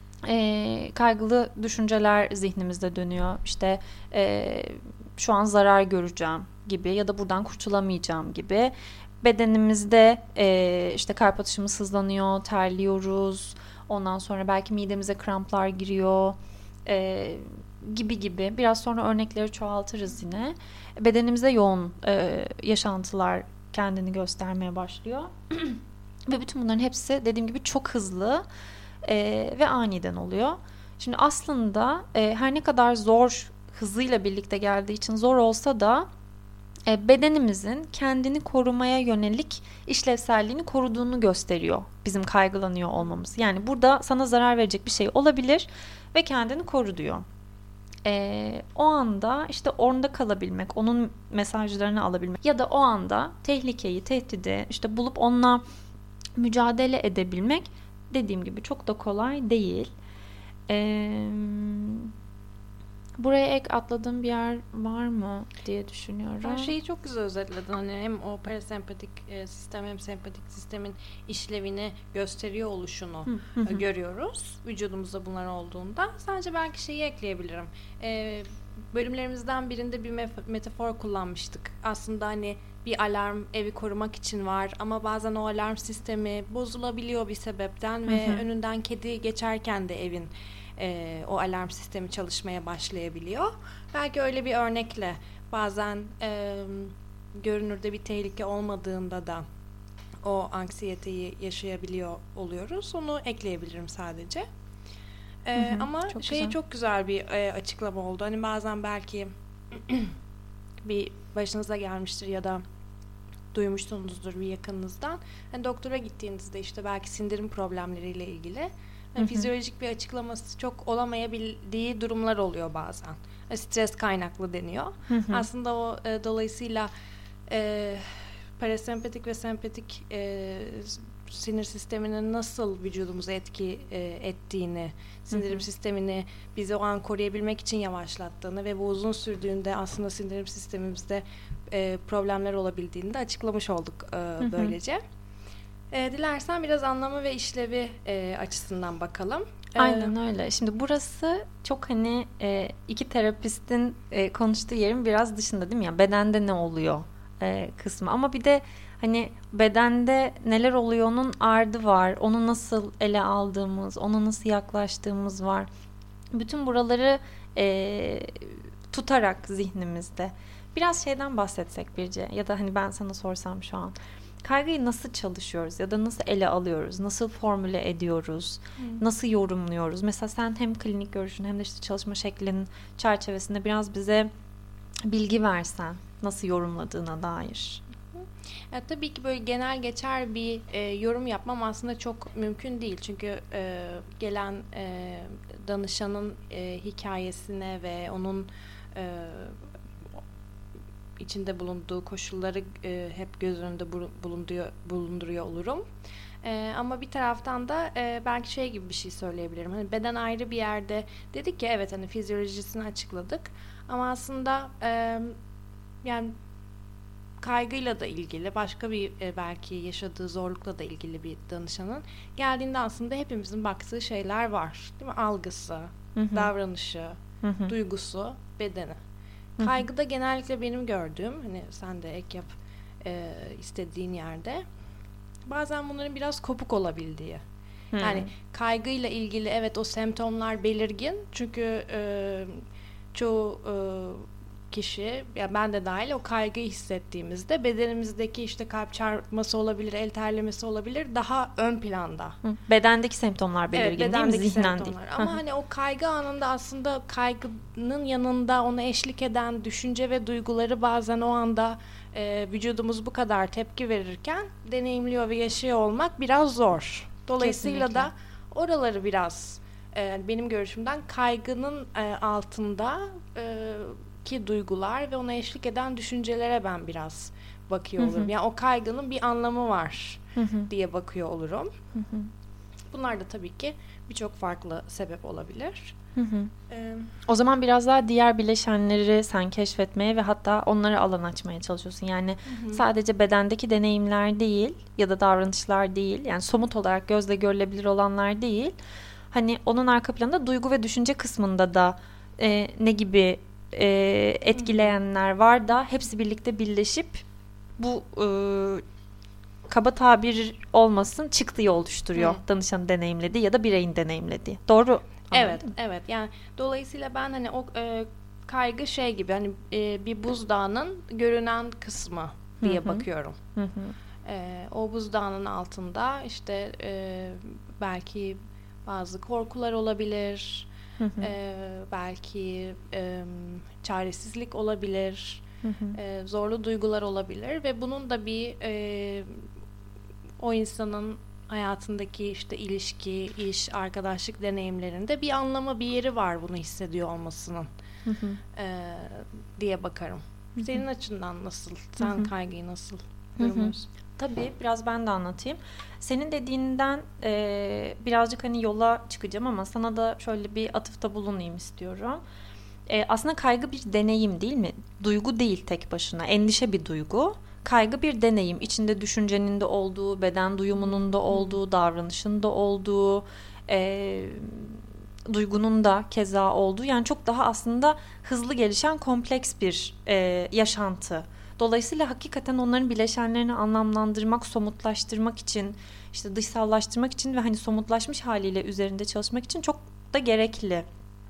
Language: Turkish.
E, kaygılı düşünceler zihnimizde dönüyor. İşte e, şu an zarar göreceğim gibi ya da buradan kurtulamayacağım gibi. Bedenimizde e, işte kalp atışımız hızlanıyor, terliyoruz. Ondan sonra belki midemize kramplar giriyor. E, gibi gibi biraz sonra örnekleri çoğaltırız yine. Bedenimizde yoğun e, yaşantılar kendini göstermeye başlıyor. ve bütün bunların hepsi dediğim gibi çok hızlı e, ve aniden oluyor. Şimdi aslında e, her ne kadar zor hızıyla birlikte geldiği için zor olsa da e, bedenimizin kendini korumaya yönelik işlevselliğini koruduğunu gösteriyor bizim kaygılanıyor olmamız. Yani burada sana zarar verecek bir şey olabilir ve kendini koru diyor e, o anda işte orada kalabilmek, onun mesajlarını alabilmek ya da o anda tehlikeyi, tehdidi işte bulup onunla mücadele edebilmek dediğim gibi çok da kolay değil. Eee Buraya ek atladığım bir yer var mı diye düşünüyorum. Her şeyi çok güzel özetledin. Hani hem o parasempatik e, sistem hem sempatik sistemin işlevini gösteriyor oluşunu görüyoruz. Vücudumuzda bunlar olduğunda. Sadece belki şeyi ekleyebilirim. E, bölümlerimizden birinde bir metafor kullanmıştık. Aslında hani bir alarm evi korumak için var ama bazen o alarm sistemi bozulabiliyor bir sebepten ve önünden kedi geçerken de evin e, o alarm sistemi çalışmaya başlayabiliyor. Belki öyle bir örnekle bazen e, görünürde bir tehlike olmadığında da o anksiyeteyi yaşayabiliyor oluyoruz. Onu ekleyebilirim sadece. E, hı hı, ama çok şey güzel. çok güzel bir e, açıklama oldu. Hani bazen belki bir başınıza gelmiştir ya da duymuşsunuzdur bir yakınınızdan. Hani doktora gittiğinizde işte belki sindirim problemleriyle ilgili yani fizyolojik bir açıklaması çok olamayabildiği durumlar oluyor bazen. Stres kaynaklı deniyor. Aslında o e, dolayısıyla e, parasempatik ve sempatik e, sinir sisteminin nasıl vücudumuza etki e, ettiğini, sindirim Hı-hı. sistemini bizi o an koruyabilmek için yavaşlattığını ve bu uzun sürdüğünde aslında sindirim sistemimizde e, problemler olabildiğini de açıklamış olduk e, böylece. E, dilersen biraz anlamı ve işlevi e, açısından bakalım. E, Aynen öyle. Şimdi burası çok hani e, iki terapistin e, konuştuğu yerin biraz dışında değil mi? Yani bedende ne oluyor e, kısmı. Ama bir de hani bedende neler oluyor onun ardı var. Onu nasıl ele aldığımız, ona nasıl yaklaştığımız var. Bütün buraları e, tutarak zihnimizde. Biraz şeyden bahsetsek Birce ya da hani ben sana sorsam şu an. Kaygıyı nasıl çalışıyoruz ya da nasıl ele alıyoruz? Nasıl formüle ediyoruz? Hmm. Nasıl yorumluyoruz? Mesela sen hem klinik görüşün hem de işte çalışma şeklinin çerçevesinde biraz bize bilgi versen nasıl yorumladığına dair. Ya, tabii ki böyle genel geçer bir e, yorum yapmam aslında çok mümkün değil. Çünkü e, gelen e, danışanın e, hikayesine ve onun e, içinde bulunduğu koşulları e, hep göz önünde bulunduruyor, bulunduruyor olurum. E, ama bir taraftan da e, belki şey gibi bir şey söyleyebilirim. Hani beden ayrı bir yerde dedik ki evet hani fizyolojisini açıkladık. Ama aslında e, yani kaygıyla da ilgili başka bir e, belki yaşadığı zorlukla da ilgili bir danışanın geldiğinde aslında hepimizin baktığı şeyler var. Değil mi? Algısı, hı hı. davranışı, hı hı. duygusu, bedeni. Kaygıda genellikle benim gördüğüm hani sen de ek yap e, istediğin yerde bazen bunların biraz kopuk olabildiği. Hı. Yani kaygıyla ilgili evet o semptomlar belirgin çünkü e, çoğu e, kişi ya ben de dahil o kaygıyı hissettiğimizde bedenimizdeki işte kalp çarpması olabilir, el terlemesi olabilir daha ön planda. Hı. Bedendeki semptomlar belirgin evet, bedendeki değil mi? Zihnen semptomlar. değil. Ama hani o kaygı anında aslında kaygının yanında ona eşlik eden düşünce ve duyguları bazen o anda e, vücudumuz bu kadar tepki verirken deneyimliyor ve yaşıyor olmak biraz zor. Dolayısıyla Kesinlikle. da oraları biraz e, benim görüşümden kaygının e, altında e, ki duygular ve ona eşlik eden düşüncelere ben biraz bakıyor olurum. Yani o kaygının bir anlamı var diye bakıyor olurum. Bunlar da tabii ki birçok farklı sebep olabilir. Ee, o zaman biraz daha diğer bileşenleri sen keşfetmeye ve hatta onları alan açmaya çalışıyorsun. Yani hı hı. sadece bedendeki deneyimler değil ya da davranışlar değil. Yani somut olarak gözle görülebilir olanlar değil. Hani onun arka planında duygu ve düşünce kısmında da e, ne gibi e, etkileyenler var da hepsi birlikte birleşip bu e, kaba tabir olmasın çıktıyı oluşturuyor. Hı. Danışanın deneyimlediği ya da bireyin deneyimlediği. Doğru. Evet, evet. Yani dolayısıyla ben hani o e, kaygı şey gibi hani e, bir buzdağının görünen kısmı diye Hı-hı. bakıyorum. Hı hı. E, o buzdağının altında işte e, belki bazı korkular olabilir, Hı hı. E, belki e, çaresizlik olabilir, hı hı. E, zorlu duygular olabilir ve bunun da bir e, o insanın hayatındaki işte ilişki, iş, arkadaşlık deneyimlerinde bir anlamı, bir yeri var bunu hissediyor olmasının hı hı. E, diye bakarım. Senin açından nasıl? Sen hı hı. kaygıyı nasıl görüyorsun? Tabii biraz ben de anlatayım. Senin dediğinden e, birazcık hani yola çıkacağım ama sana da şöyle bir atıfta bulunayım istiyorum. E, aslında kaygı bir deneyim değil mi? Duygu değil tek başına. Endişe bir duygu. Kaygı bir deneyim. İçinde düşüncenin de olduğu, beden duyumunun da olduğu, davranışın da olduğu, e, duygunun da keza olduğu. Yani çok daha aslında hızlı gelişen kompleks bir e, yaşantı Dolayısıyla hakikaten onların bileşenlerini anlamlandırmak, somutlaştırmak için, işte dışsallaştırmak için ve hani somutlaşmış haliyle üzerinde çalışmak için çok da gerekli.